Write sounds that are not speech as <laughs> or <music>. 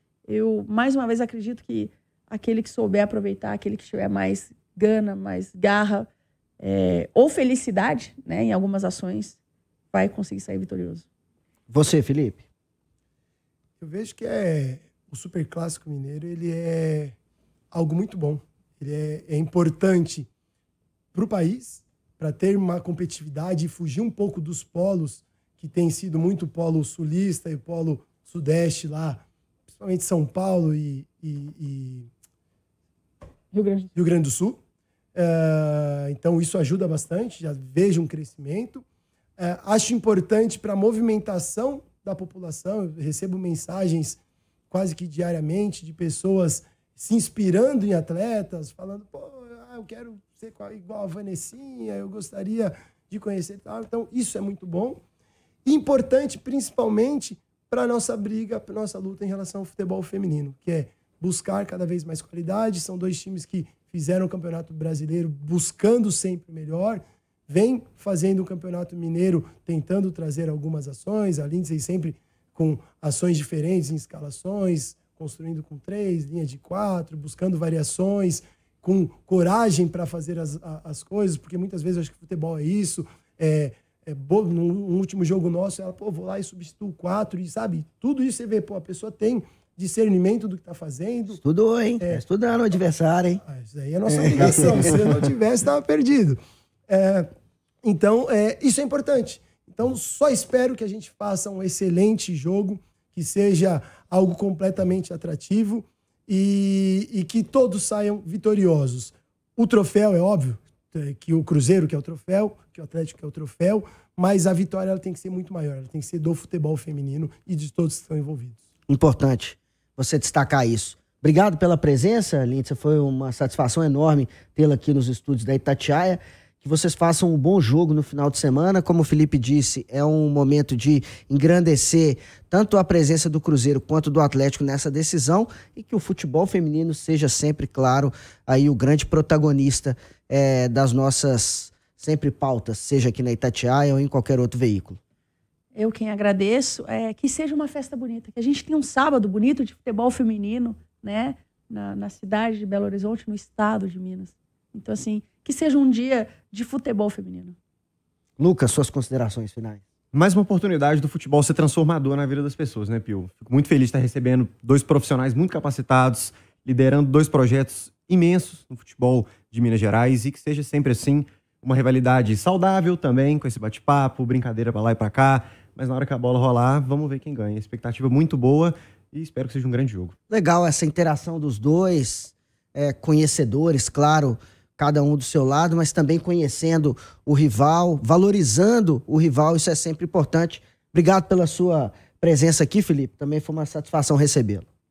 Eu, mais uma vez, acredito que aquele que souber aproveitar, aquele que tiver mais gana, mais garra, é, ou felicidade, né, em algumas ações, vai conseguir sair vitorioso. Você, Felipe? Eu vejo que é o Super Clássico Mineiro, ele é algo muito bom. Ele é, é importante para o país, para ter uma competitividade e fugir um pouco dos polos que tem sido muito polo sulista e polo sudeste lá, principalmente São Paulo e, e, e Rio, Grande. Rio Grande do Sul. Uh, então, isso ajuda bastante, já vejo um crescimento. Uh, acho importante para a movimentação da população, eu recebo mensagens quase que diariamente de pessoas se inspirando em atletas, falando, pô, ah, eu quero ser igual a Vanessinha, eu gostaria de conhecer tal. Então, isso é muito bom. Importante, principalmente, para a nossa briga, para a nossa luta em relação ao futebol feminino, que é buscar cada vez mais qualidade. São dois times que fizeram o Campeonato Brasileiro buscando sempre melhor, vem fazendo o Campeonato Mineiro tentando trazer algumas ações, a Lindsay sempre com ações diferentes em escalações, construindo com três, linha de quatro, buscando variações, com coragem para fazer as, as coisas, porque muitas vezes eu acho que futebol é isso. É, é, no último jogo nosso, ela, pô, vou lá e substituo quatro, e sabe, tudo isso você vê, pô, a pessoa tem discernimento do que está fazendo. Estudou, hein? É. Estudando o adversário, hein? Ah, isso aí é a nossa obrigação. Se não <laughs> tivesse, estava perdido. É, então, é, isso é importante. Então, só espero que a gente faça um excelente jogo, que seja algo completamente atrativo e, e que todos saiam vitoriosos. O troféu, é óbvio, é, que o Cruzeiro que é o troféu, que o Atlético que é o troféu, mas a vitória ela tem que ser muito maior, ela tem que ser do futebol feminino e de todos que estão envolvidos. Importante você destacar isso. Obrigado pela presença, Lindsay. Foi uma satisfação enorme tê-la aqui nos estúdios da Itatiaia. Que vocês façam um bom jogo no final de semana. Como o Felipe disse, é um momento de engrandecer tanto a presença do Cruzeiro quanto do Atlético nessa decisão e que o futebol feminino seja sempre, claro, aí o grande protagonista é, das nossas sempre pautas, seja aqui na Itatiaia ou em qualquer outro veículo eu quem agradeço, é que seja uma festa bonita, que a gente tenha um sábado bonito de futebol feminino, né, na, na cidade de Belo Horizonte, no estado de Minas. Então, assim, que seja um dia de futebol feminino. Lucas, suas considerações finais. Mais uma oportunidade do futebol ser transformador na vida das pessoas, né, Pio? Fico muito feliz de estar recebendo dois profissionais muito capacitados, liderando dois projetos imensos no futebol de Minas Gerais e que seja sempre assim, uma rivalidade saudável também, com esse bate-papo, brincadeira para lá e para cá, mas na hora que a bola rolar, vamos ver quem ganha. Expectativa muito boa e espero que seja um grande jogo. Legal essa interação dos dois, é, conhecedores, claro, cada um do seu lado, mas também conhecendo o rival, valorizando o rival, isso é sempre importante. Obrigado pela sua presença aqui, Felipe. Também foi uma satisfação recebê-lo.